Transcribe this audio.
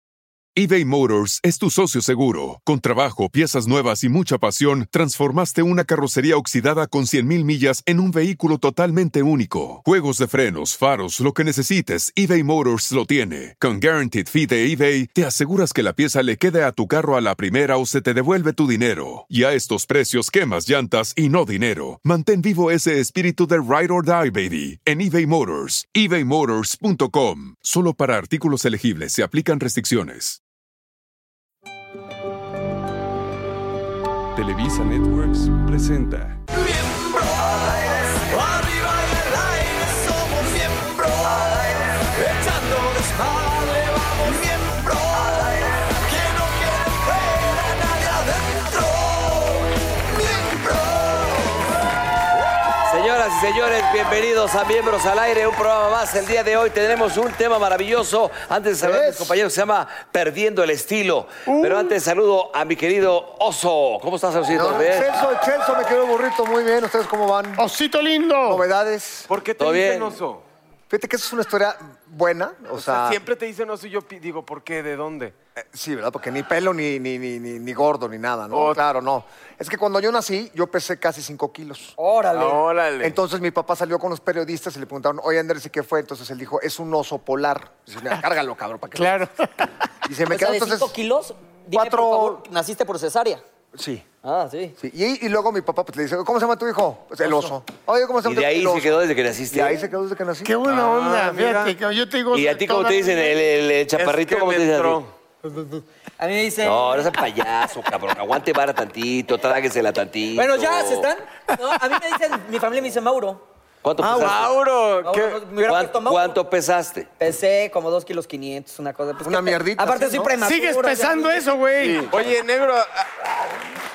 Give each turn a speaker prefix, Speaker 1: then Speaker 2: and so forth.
Speaker 1: eBay Motors es tu socio seguro. Con trabajo, piezas nuevas y mucha pasión, transformaste una carrocería oxidada con 100.000 millas en un vehículo totalmente único. Juegos de frenos, faros, lo que necesites, eBay Motors lo tiene. Con Guaranteed Fee de eBay, te aseguras que la pieza le quede a tu carro a la primera o se te devuelve tu dinero. Y a estos precios, quemas llantas y no dinero. Mantén vivo ese espíritu de Ride or Die, baby, en eBay Motors. ebaymotors.com. Solo para artículos elegibles se aplican restricciones.
Speaker 2: Televisa Networks presenta.
Speaker 3: Arriba y al aire somos miembro. Echando desmadre vamos miembro. Que no quiere ver a nadie adentro. Miembro.
Speaker 4: Señoras y señores, bienvenidos a Miembros al Aire, un programa más. El día de hoy tenemos un tema maravilloso. Antes de saludar a mis compañeros, se llama Perdiendo el Estilo.
Speaker 5: Uh.
Speaker 4: Pero antes saludo a mi querido Oso. ¿Cómo estás, Osito? ¿Bien?
Speaker 6: Celso, Celso, me quedó burrito, muy bien. ¿Ustedes cómo van?
Speaker 7: ¡Osito lindo!
Speaker 6: ¿Novedades?
Speaker 5: ¿Por qué te
Speaker 4: ¿Todo
Speaker 5: dicen
Speaker 4: bien?
Speaker 5: oso?
Speaker 6: Fíjate que eso es una historia buena, o,
Speaker 5: O sea,
Speaker 6: sea...
Speaker 5: siempre te dicen oso y yo pi- digo, ¿por qué? ¿De dónde?
Speaker 6: eh, Sí, ¿verdad? Porque ni pelo, ni, ni, ni, ni, ni gordo, ni nada, ¿no?
Speaker 5: Oh.
Speaker 6: Claro, no. Es que cuando yo nací, yo pesé casi 5 kilos.
Speaker 5: Órale. Órale.
Speaker 6: Entonces mi papá salió con los periodistas y le preguntaron, oye, Andrés, ¿y qué fue? Entonces él dijo, es un oso polar. Dice, mira, cárgalo, cabrón, para que...
Speaker 7: Claro.
Speaker 6: Y se me
Speaker 8: O sea,
Speaker 6: quedó
Speaker 8: de
Speaker 6: entonces...
Speaker 8: 5 kilos, dime
Speaker 6: cuatro-
Speaker 8: por favor, naciste por cesárea.
Speaker 6: Sí.
Speaker 8: Ah, sí.
Speaker 6: sí. Y, y luego mi papá pues, le dice, ¿cómo se llama tu hijo? Pues, el oso. Oye, ¿cómo se
Speaker 4: Y
Speaker 6: llama
Speaker 4: de
Speaker 6: tu-
Speaker 4: ahí
Speaker 6: el
Speaker 4: se
Speaker 6: oso.
Speaker 4: quedó desde que naciste.
Speaker 6: Y ahí se quedó desde que nací.
Speaker 7: Qué buena onda,
Speaker 5: Ah, mira.
Speaker 7: fíjate. que Yo te digo.
Speaker 4: ¿Y a ti cómo te dicen? ¿El, el- el chaparrito?
Speaker 5: es que
Speaker 4: ¿Cómo
Speaker 5: me
Speaker 4: te dicen? a ti?
Speaker 5: entró.
Speaker 8: A mí me dicen.
Speaker 4: No, no seas payaso, cabrón. Aguante vara tantito, tráguesela tantito.
Speaker 8: bueno, ya se están. No, a mí me dicen, mi familia me dice Mauro.
Speaker 4: ¿Cuánto pesaste?
Speaker 5: Mauro,
Speaker 8: Mauro,
Speaker 5: ¿qué?
Speaker 8: no, me hubiera
Speaker 4: ¿Cuán-
Speaker 8: puesto Mauro.
Speaker 4: ¿Cuánto pesaste?
Speaker 8: Pesé como 2 kilos 500, una cosa. Pues,
Speaker 6: Una
Speaker 8: ¿qué te-
Speaker 6: mierdita,
Speaker 8: Aparte,
Speaker 6: sí,
Speaker 8: soy
Speaker 6: ¿no?
Speaker 8: prematuro.
Speaker 7: Sigues
Speaker 8: ya-
Speaker 7: pesando eso, güey.
Speaker 5: Oye, negro, a-